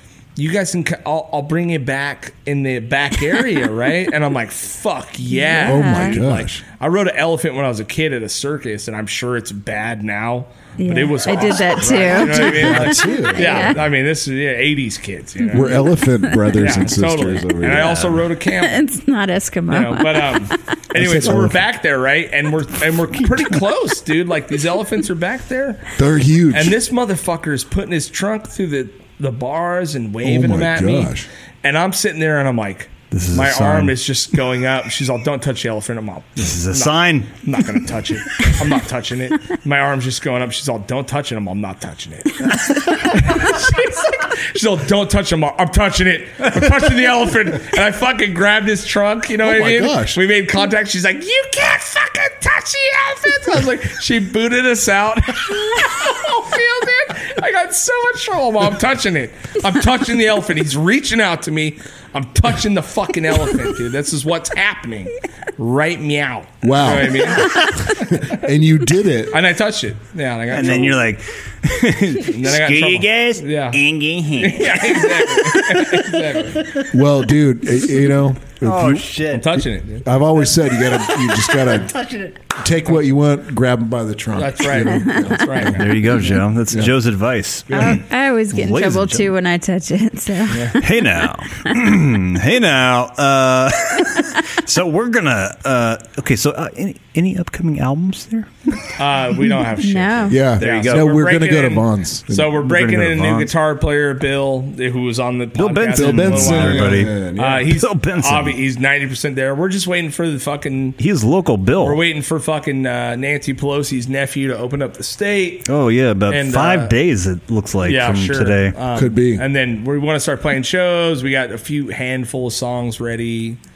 you guys can, c- I'll, I'll bring you back in the back area, right? And I'm like, fuck yeah. Oh my dude. Like, gosh. I rode an elephant when I was a kid at a circus, and I'm sure it's bad now, but Yeah. it was I did that awesome, right? too. You know what I mean? Like, too. yeah, I mean, this is yeah, 80s kids. You know? We're elephant brothers yeah, and sisters totally. over And here. I also rode a camel. It's not Eskimo. You know, but um, anyway, said so we're elephant. back there, right? And we're and we're pretty close, dude. Like these elephants are back there, They're huge. and this motherfucker is putting his trunk through the the bars and waving Oh them my at gosh. me. And I'm sitting there, and I'm like, This is a my sign. arm is just going up. She's all, "Don't touch the elephant." I'm all, This is a sign. I'm not gonna touch it. I'm not touching it. My arm's just going up. She's all, don't touch it. I'm, all, I'm not touching it. she's, like, she's all, don't touch it. I'm, all, I'm touching it. I'm touching the elephant. And I fucking grabbed his trunk. You know what Oh my I mean? gosh. We made contact. She's like, you can't fucking touch the elephant. I was like, she booted us out. I feel it. I got so much trouble. I'm, all, I'm touching it. I'm touching the elephant. He's reaching out to me. I'm touching the fucking elephant, dude. This is what's happening. Right meow. Wow. You know what I mean? and you did it. And I touched it. Yeah, and I got. And then you're like, then I got "Screw you trouble." guys, Yeah. Angie Hank." yeah, exactly. exactly. Well, dude, i- you know, if Oh you- I'm shit! touching it. Dude. I've always said you gotta, you just gotta take what you want, grab them by the trunk. That's right. That's right. man. There you go, Joe. That's Joe's advice. I, I always get in Ladies and trouble gentlemen. too when I touch it. So hey now hey now uh so we're gonna uh okay so uh, any, any upcoming albums there Uh, we don't have shit. no, Yeah, There you go. No, So we're, gonna breaking go to in- Vons. So we're breaking gonna in a go to new Vons. guy player, Bill, who was on the podcast Benson. a Bill little Benson, while ago. everybody. Uh, he's Bill Benson. obvi- he's ninety percent there. We're just waiting for the fucking. he's local bill We're waiting for fucking uh, Nancy Pelosi's nephew to open up the state. oh yeah about And, five uh, days it looks like yeah, from sure. today Um, Could be. And then we want to start playing shows. We got a few handful of songs ready.